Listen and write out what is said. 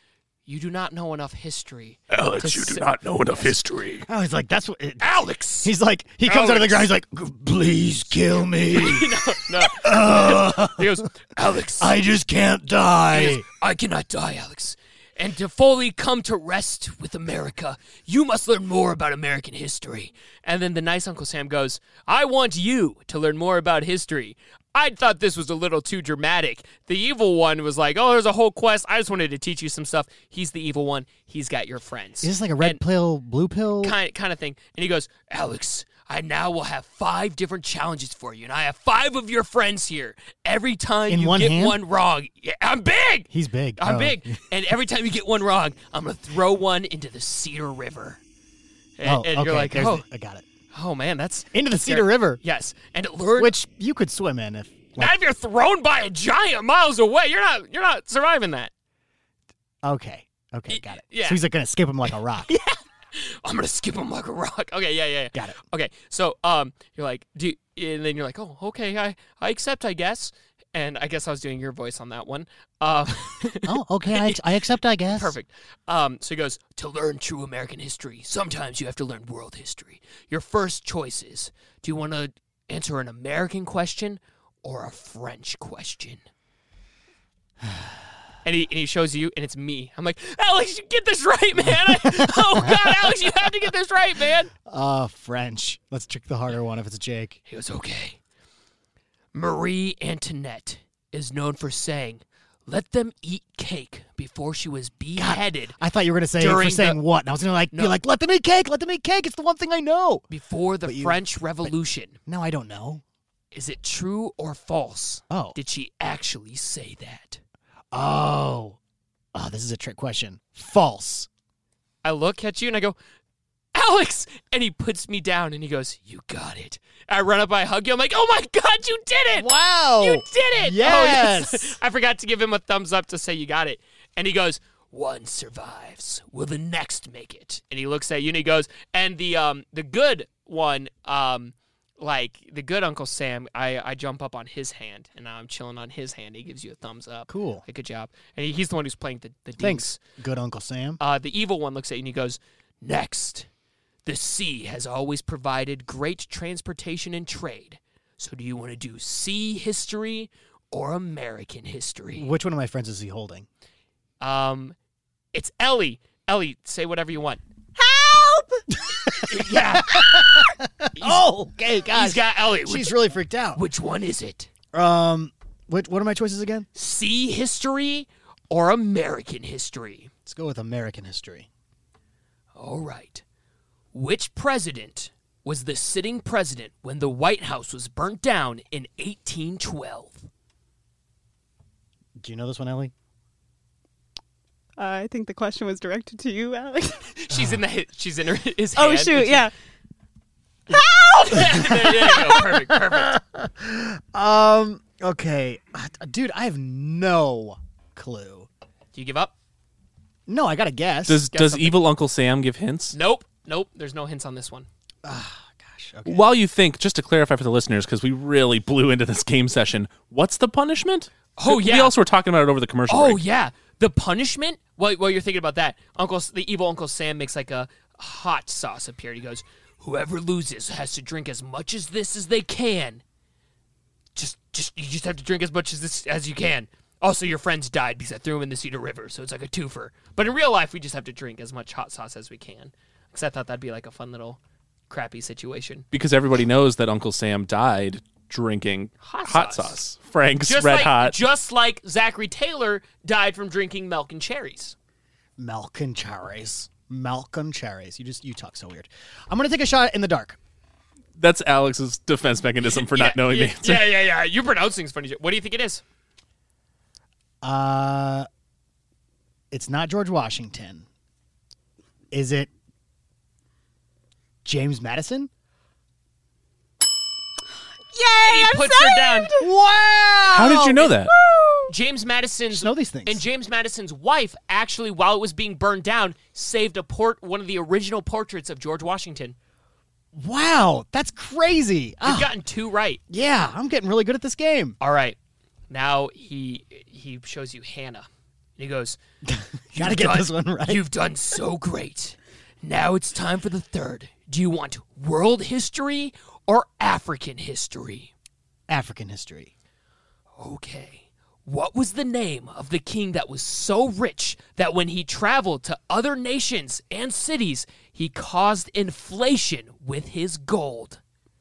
you do not know enough history." Alex, to s- not know enough history. I was like, that's what. It, Ah! Alex. he's like, he comes out of the ground. He's like, please kill me. no. he goes, Alex. I just can't die. I cannot die, Alex. And to fully come to rest with America, you must learn more about American history. And then the nice Uncle Sam goes, I want you to learn more about history. I thought this was a little too dramatic. The evil one was like, Oh, there's a whole quest. I just wanted to teach you some stuff. He's the evil one. He's got your friends. Is this like a red And- pill, blue pill? kind kind of thing. And he goes, Alex, I now will have five different challenges for you, and I have five of your friends here. Every time In you one get hand? one wrong, Yeah, I'm big. He's big. I'm Oh. big. And every time you get one wrong, I'm gonna throw one into the Cedar River. And, Oh, and okay. you're like, there's oh, the- I got it. oh man, that's Into the scary." Cedar River. Yes, and it lured. Which you could swim in if. not if you're thrown by a giant miles away. You're not. You're not surviving that. Okay. Okay, got it. yeah. So he's like gonna skip him like a rock. I'm gonna skip him like a rock. Okay, yeah, yeah, yeah. Got it. Okay, so um, you're like, do, and then you're like, oh, okay, I, I accept, I guess. And I guess I was doing your voice on that one. Um, Oh, okay. I, I accept. I guess. perfect. Um, so he goes to learn true American history. Sometimes you have to learn world history. Your first choice is: do you want to answer an American question or a French question? And he, and he shows you, and it's me. I'm like, Alex, you get this right, man. oh, God, Alex, you have to get this right, man. Uh, French. Let's trick the harder one if it's Jake. He was okay. Marie Antoinette is known for saying, "Let them eat cake before she was beheaded." I thought you were gonna say During for the- saying what? And I was gonna like No. be like, let them eat cake. Let them eat cake. It's the one thing I know. Before the But you- French Revolution, No, I don't know. is it true or false? Oh. Did she actually say that? Oh. Oh, this is a trick question. False. I look at you and I go, Alex! And he puts me down and he goes, You got it. I run up, I hug you. I'm like, Oh my God, you did it! Wow. You did it! Yes. Oh, yes. I forgot to give him a thumbs up to say you got it. And he goes, One survives. Will the next make it? And he looks at you and he goes, and the um the good one, um, like the good Uncle Sam, I, I jump up on his hand and I'm chilling on his hand. He gives you a thumbs up. Cool. Like, good job. And he, he's the one who's playing the, the Thanks, dinks. good Uncle Sam. Uh, the evil one looks at you and he goes, Next. The sea has always provided great transportation and trade. So do you want to do sea history or American history? Which one of my friends is he holding? Um, it's Ellie. Ellie, say whatever you want. oh, okay, guys. He's got Ellie. Which, She's really freaked out. which one is it? Um, what what are my choices again? Sea history or American history? Let's go with American history. All right. Which president was the sitting president when the White House was burnt down in 1812? Do you know this one, Ellie? Uh, I think the question was directed to you, Alex. She's in the she's in her, his oh hand. shoot, yeah. there, there you go. Perfect, perfect. Um, okay, Ah, dude, I have no clue. Do you give up? No, I gotta guess. Does Guess does something. evil Uncle Sam give hints? Nope. Nope. There's no hints on this one. Gosh, okay. While you think, just to clarify for the listeners, because we really blew into this game session, what's the punishment? Oh, We- yeah. We also were talking about it over the commercial. Oh break. yeah. The punishment? While, while you're thinking about that, Uncle S- the evil Uncle Sam makes like a hot sauce appear. He goes, Whoever loses has to drink as much as this as they can. Just just you just have to drink as much as this as you can. Also, your friends died because I threw them in the Cedar River, so it's like a twofer. But in real life, we just have to drink as much hot sauce as we can. Because I thought that'd be like a fun little crappy situation. Because everybody knows that Uncle Sam died drinking hot, sauce. sauce. Frank's Red like, Hot. Just like Zachary Taylor died from drinking milk and cherries. Malcolm Cherries. Malcolm Cherries. You just you talk so weird. I'm gonna take a shot in the dark. That's Alex's defense mechanism for not knowing yeah, the answer. Yeah, yeah, yeah. You pronounce things funny. What do you think it is? Uh, it's not George Washington. Is it James Madison? Yay! I'm Puts her down. Wow! How did you Oh, know that? James Madison's know these things? and James Madison's wife actually, while it was being burned down, saved a port one of the original portraits of George Washington. wow, that's crazy. You've Ah, gotten two right. yeah, I'm getting really good at this game. All right. Now he he shows you Hannah. And he goes, Gotta "You've get done- this one right. You've done so great. Now it's time for the third. Do you want world history or African history? African history. Okay. What was the name of the king that was so rich that when he traveled to other nations and cities, he caused inflation with his gold?